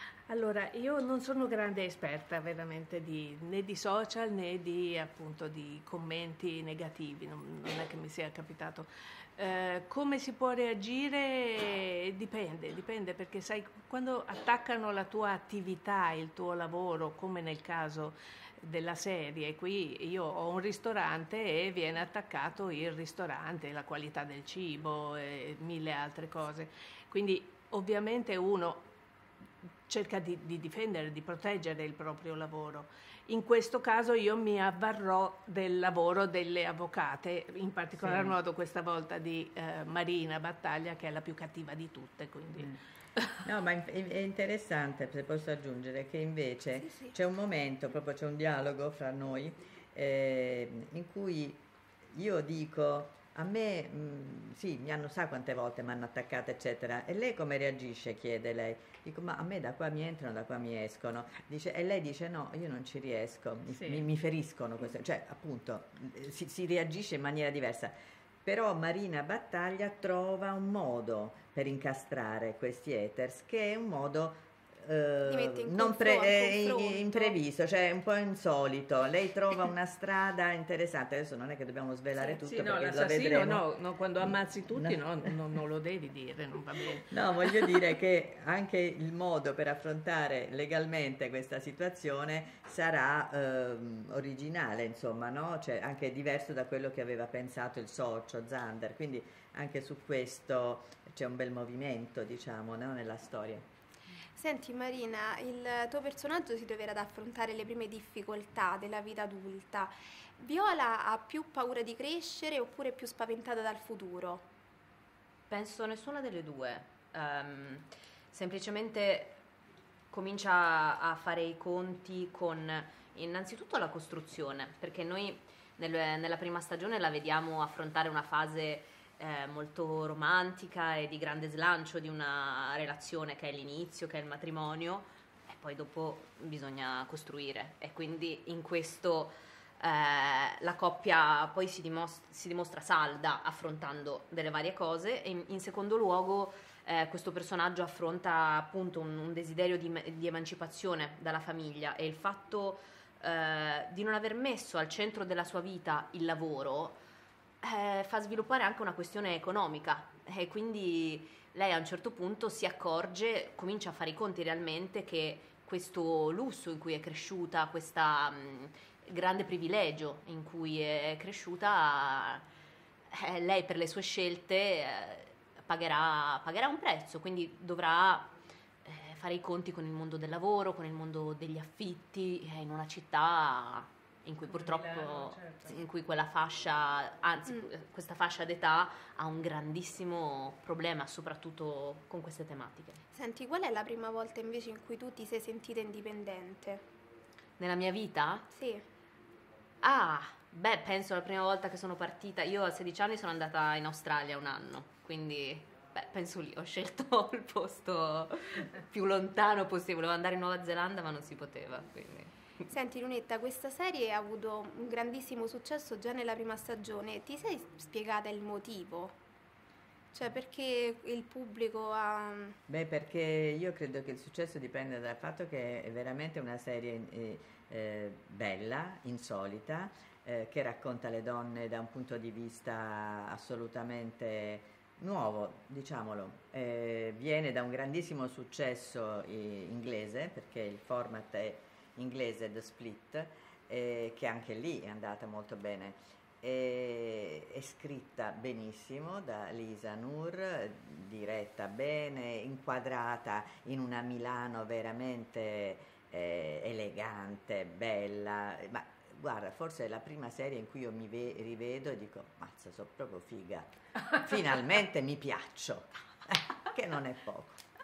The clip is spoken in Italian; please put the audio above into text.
Allora, io non sono grande esperta veramente di, né di social né di appunto di commenti negativi, non, non è che mi sia capitato. Eh, come si può reagire? Dipende, dipende perché sai, quando attaccano la tua attività, il tuo lavoro, come nel caso della serie, qui io ho un ristorante e viene attaccato il ristorante, la qualità del cibo e mille altre cose. Quindi ovviamente uno cerca di, di difendere, di proteggere il proprio lavoro. In questo caso io mi avvarrò del lavoro delle avvocate, in particolar Sì. modo questa volta di eh, Marina Battaglia, che è la più cattiva di tutte. Quindi. Mm. No, ma è è interessante, se posso aggiungere, che invece Sì, sì. c'è un momento, proprio c'è un dialogo fra noi, eh, in cui io dico, a me, mh, sì, mi hanno, sa quante volte mi hanno attaccata, eccetera, e lei come reagisce, chiede lei. Dico, ma a me da qua mi entrano, da qua mi escono. Dice, e lei dice, no, io non ci riesco, mi, Sì. mi- mi feriscono queste, cioè appunto eh, si, si reagisce in maniera diversa. Però Marina Battaglia trova un modo per incastrare questi haters, che è un modo eh, confronto, eh, confronto. imprevisto, cioè un po' insolito. Lei trova una strada interessante. Adesso non è che dobbiamo svelare Sì. tutto Sì, no, l'assassino vedremo. no, no, quando ammazzi tutti No. no, no, non lo devi dire, non va bene. No, voglio dire che anche il modo per affrontare legalmente questa situazione sarà ehm, originale, insomma, no? Cioè anche diverso da quello che aveva pensato il socio Zander, quindi anche su questo c'è un bel movimento, diciamo, no? nella storia. Senti Marina, il tuo personaggio si troverà ad affrontare le prime difficoltà della vita adulta. Viola ha più paura di crescere oppure è più spaventata dal futuro? Penso nessuna delle due. Ehm, semplicemente comincia a fare i conti con innanzitutto la costruzione, perché noi nel- nella prima stagione la vediamo affrontare una fase eh, molto romantica e di grande slancio di una relazione che è l'inizio, che è il matrimonio, e poi dopo bisogna costruire. E quindi in questo eh, la coppia poi si, dimos- si dimostra salda affrontando delle varie cose e in, in secondo luogo eh, questo personaggio affronta appunto un, un desiderio di, di emancipazione dalla famiglia e il fatto eh, di non aver messo al centro della sua vita il lavoro eh, fa sviluppare anche una questione economica. E quindi lei a un certo punto si accorge, comincia a fare i conti realmente che questo lusso in cui è cresciuta, questo grande privilegio in cui è cresciuta, eh, lei per le sue scelte eh, pagherà, pagherà un prezzo, quindi dovrà eh, fare i conti con il mondo del lavoro, con il mondo degli affitti eh, in una città in cui purtroppo certo. in cui quella fascia, anzi Mm. questa fascia d'età ha un grandissimo problema soprattutto con queste tematiche. Senti, qual è la prima volta invece in cui tu ti sei sentita indipendente? Nella mia vita? Sì. Ah, beh, penso la prima volta che sono partita, io a 16 anni sono andata in Australia un anno, quindi beh, penso lì, ho scelto il posto più lontano possibile, volevo andare in Nuova Zelanda ma non si poteva, quindi... Senti Lunetta, questa serie ha avuto un grandissimo successo già nella prima stagione. Ti sei spiegata il motivo? Cioè perché il pubblico ha... Beh, perché io credo che il successo dipende dal fatto che è veramente una serie eh, eh, bella, insolita, eh, che racconta le donne da un punto di vista assolutamente nuovo, diciamolo. Eh, viene da un grandissimo successo eh, inglese, perché il format è inglese The Split, eh, che anche lì è andata molto bene. E- è scritta benissimo da Lisa Nur, diretta bene, inquadrata in una Milano veramente eh, elegante, bella, ma guarda, forse è la prima serie in cui io mi ve- rivedo e dico, mazza, sono proprio figa, finalmente mi piaccio, che non è poco.